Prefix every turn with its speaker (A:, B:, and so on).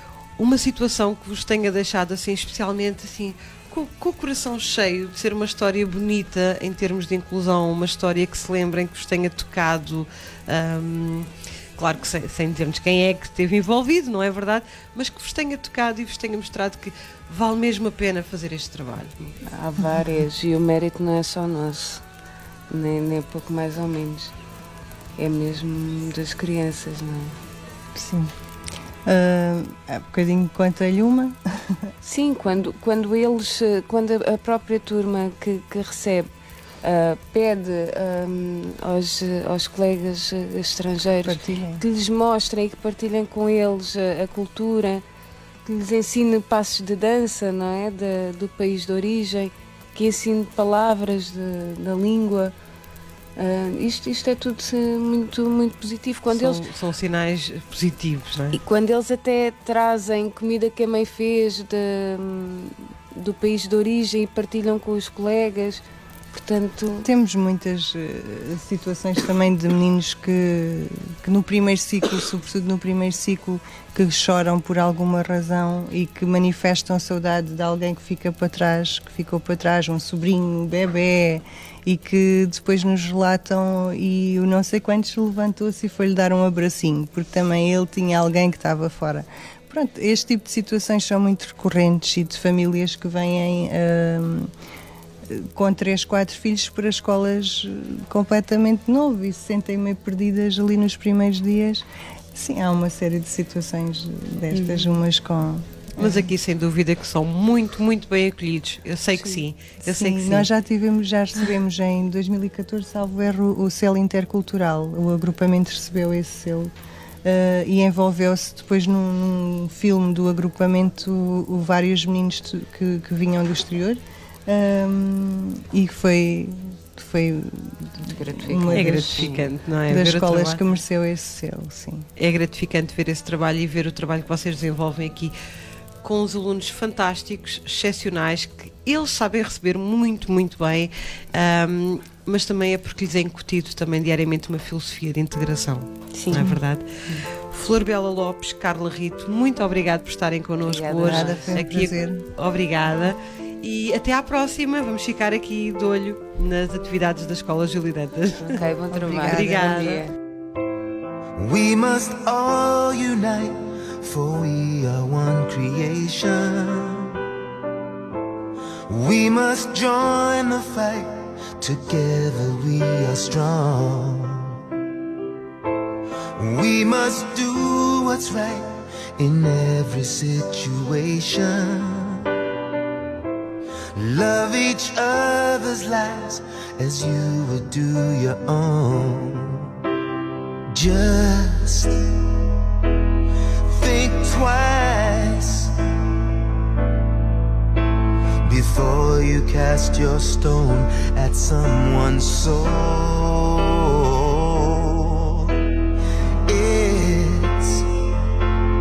A: uma situação que vos tenha deixado assim, especialmente assim, com, com o coração cheio de ser uma história bonita em termos de inclusão, uma história que se lembrem que vos tenha tocado. hum, Claro que sem, sem dizermos quem é que esteve envolvido, não é verdade? Mas que vos tenha tocado e vos tenha mostrado que vale mesmo a pena fazer este trabalho.
B: Há várias e o mérito não é só nosso, nem, nem pouco mais ou menos. É mesmo das crianças, não é?
C: Sim. Ah, há bocadinho contei-lhe uma.
B: Sim, quando, quando eles, eh, quando a a própria turma que, que recebe ah, pede ahm, aos, eh, aos colegas eh, estrangeiros
C: Partilhem.
B: que lhes mostrem e que partilhem com eles a, a cultura, que lhes ensine passos de dança, não é? Da- do país de origem, que ensine palavras de- da língua. Ah, isto, isto é tudo eh, muito, muito positivo. Quando
A: são,
B: eles
A: são sinais positivos, não é?
B: e quando eles até trazem comida que a mãe fez de- do país de origem e partilham com os colegas, portanto,
C: Temos muitas eh, situações também de meninos que, que no primeiro ciclo, sobretudo no primeiro ciclo, que choram por alguma razão e que manifestam saudade de alguém que fica para trás, que ficou para trás, um sobrinho, um bebê, e que depois nos relatam e o não sei quantos levantou-se e foi-lhe dar um abracinho, porque também ele tinha alguém que estava fora. Pronto, este tipo de situações são muito recorrentes e de famílias que vêm. hum, com três, quatro filhos para escolas eh, completamente novo e se sentem meio perdidas ali nos primeiros dias. Sim, há uma série de situações destas, umas com.
A: Mas aqui sem dúvida que são muito, muito bem acolhidos. Eu sei que sim. Eu sei
C: sim,
A: que sim.
C: nós já tivemos, já recebemos em 2014, salvo erro, o selo intercultural. O agrupamento recebeu esse selo. eh, e envolveu-se depois num, num filme do agrupamento vários meninos que, que vinham do exterior ehm, e foi, foi uma
A: É
C: das-
A: gratificante, não é?
C: das
A: Ver
C: escolas que mereceu esse selo, sim.
A: é gratificante ver esse trabalho e ver o trabalho que vocês desenvolvem aqui com os alunos fantásticos, excepcionais, que eles sabem receber muito, muito bem, ahm, mas também é porque lhes é incutido também diariamente uma filosofia de integração.
B: Sim.
A: Não é verdade? Flor Bela Lopes, Carla Rito, muito obrigado por estarem connosco
B: Obrigada.
A: hoje.
C: Nada, foi um
A: aqui.
C: prazer.
A: Obrigada. E até à próxima. Vamos ficar aqui de olho nas atividades da Escola Júlio Dantas.
B: ok, bom trabalho.
A: Obrigada.
B: Bom dia.
D: We must all unite, for we are one creation. We must join the fight, together we are strong. We must do what's right in every situation. Love each other's lives as you would do your own. Just think twice before you cast your stone at someone's soul.